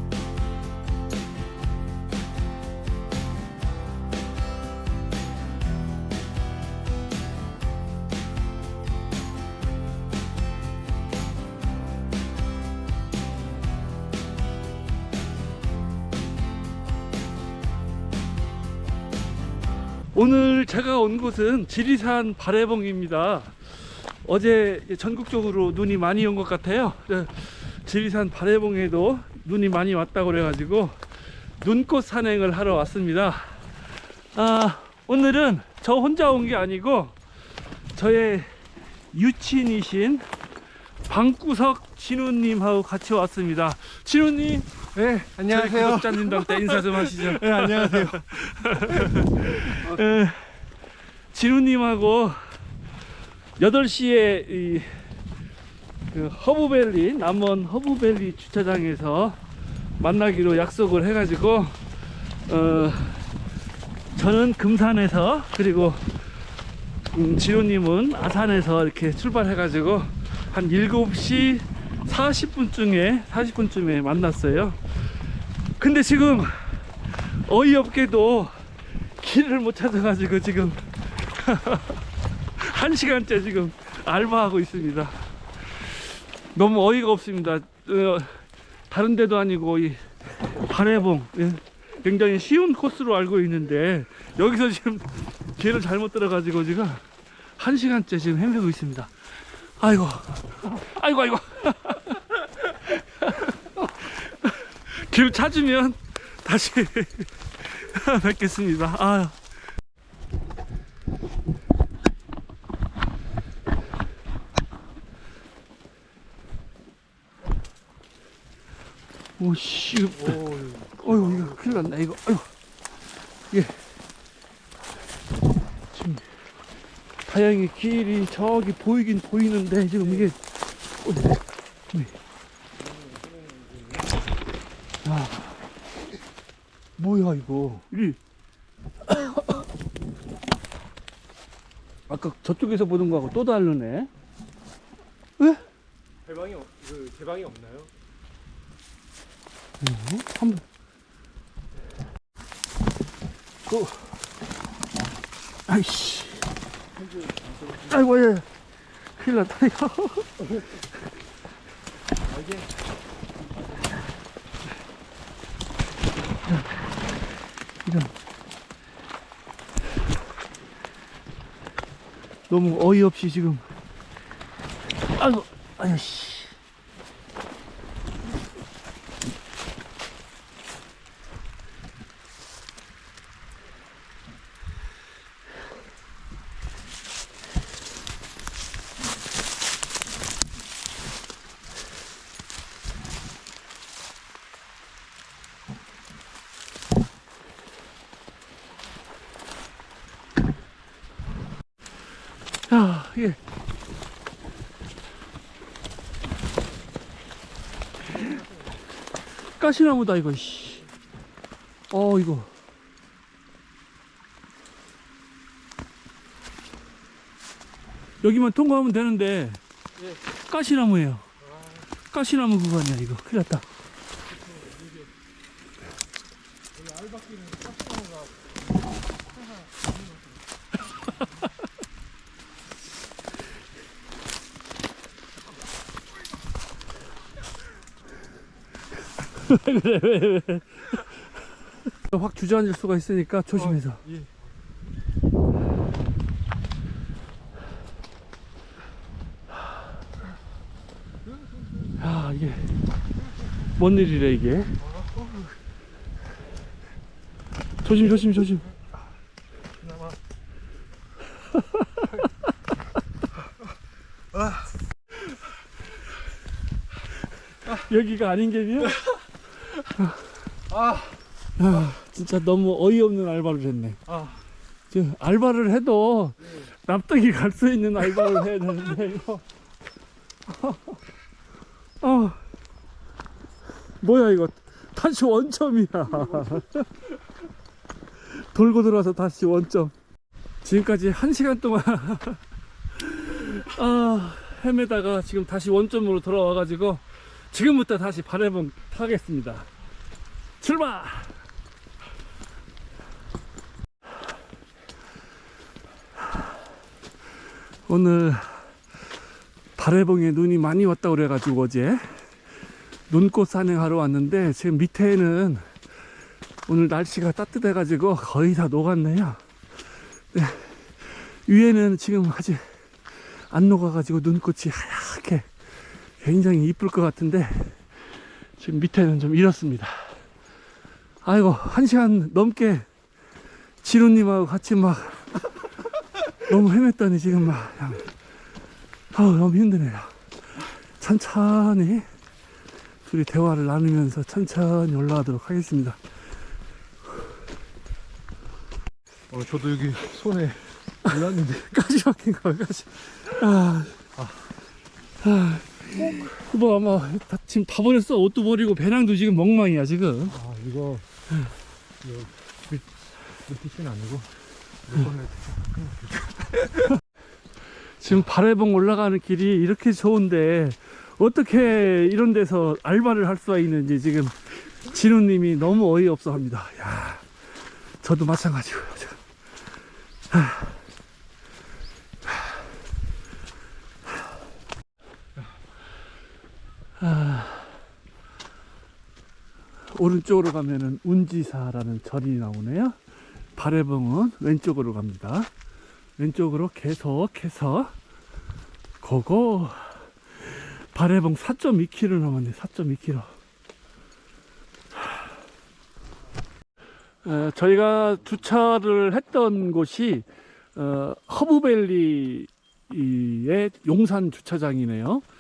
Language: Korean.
오늘 제가 온 곳은 지리산 발해봉입니다. 어제 전국적으로 눈이 많이 온 것 같아요. 네, 지리산 발해봉에도 눈이 많이 왔다고 그래가지고 눈꽃 산행을 하러 왔습니다. 아, 오늘은 저 혼자 온 게 아니고 저의 유친이신 방구석 진우님하고 같이 왔습니다. 진우님, 네, 안녕하세요. 구독자님들한테 인사 좀 하시죠. 네, 안녕하세요. 에, 진우님하고 8시에 이, 그 허브밸리, 남원 허브밸리 주차장에서 만나기로 약속을 해가지고, 어, 저는 금산에서, 그리고, 음, 진우님은 아산에서 이렇게 출발해가지고, 한 7시 40분쯤에, 40분쯤에 만났어요. 근데 지금, 어이없게도, 길을 못 찾아가지고 지금 한 시간째 지금 알바하고 있습니다. 너무 어이가 없습니다. 어, 다른 데도 아니고 이 발해봉 예, 굉장히 쉬운 코스로 알고 있는데 여기서 지금 길을 잘못 들어가지고 지금 한 시간째 지금 헤매고 있습니다. 아이고, 아이고, 아이고. 길 찾으면 다시 뵙겠습니다. 아. 오 씨, 어휴 이거 큰일 났네 이거. 아유, 예. 지금 다행히 길이 저기 보이긴 보이는데 지금 이게 어디? 네. 아, 뭐야 이거? 이 아까 저쪽에서 보던 거하고 또 다르네. 왜? 대방이 없, 그 대방이 없나요? 어? 한번. 또. 아이씨. 아이고, 예. 큰일 났다, 이거. 이 런. 너무 어이없이 지금. 아이고, 아이씨. 야, 예. 가시나무다 이거. 씨. 어 이거. 여기만 통과하면 되는데 예. 가시나무예요. 가시나무 구간이야 이거. 큰일 났다. 그래 왜 왜. 확 주저앉을 수가 있으니까 조심해서. 어, 예. 야 이게 뭔 일이래 이게 조심 조심 조심 그나마 여기가 아닌 게임이야? 아, 아, 진짜 너무 어이없는 알바를 했네. 아, 저 알바를 해도 납득이 갈 수 있는 알바를 해야 되는데 이거. 어. 뭐야 이거. 다시 원점이야. 돌고 돌아서 다시 원점. 지금까지 한 시간 동안 아 헤매다가 지금 다시 원점으로 돌아와 가지고 지금부터 다시 바래봉 타겠습니다 출발 오늘 발해봉에 눈이 많이 왔다 그래가지고 어제 눈꽃 산행하러 왔는데 지금 밑에는 오늘 날씨가 따뜻해가지고 거의 다 녹았네요. 네. 위에는 지금 아직 안 녹아가지고 눈꽃이 하얗게 굉장히 이쁠 것 같은데 지금 밑에는 좀 이렇습니다. 아이고 한 시간 넘게 진우님하고 같이 막 너무 헤맸더니 지금 막 그냥 아우 너무 힘드네요. 천천히 둘이 대화를 나누면서 천천히 올라가도록 하겠습니다. 어, 저도 여기 손에 몰랐는데. 까지 박힌 거까지. 아, 아, 뭐 아마 다, 지금 다 버렸어. 옷도 버리고 배낭도 지금 멍망이야 지금. 아, 이거, 밑, 밑이는 아니고, 지금 발해봉 올라가는 길이 이렇게 좋은데 어떻게 이런 데서 알바를 할 수가 있는지 지금 진우님이 너무 어이없어 합니다. 야, 저도 마찬가지고요. 지 오른쪽으로 가면은 운지사라는 절이 나오네요. 발해봉은 왼쪽으로 갑니다. 왼쪽으로 계속해서 고고 발해봉 4.2km 남았네 4.2km 어, 저희가 주차를 했던 곳이 어, 허브밸리의 용산 주차장이네요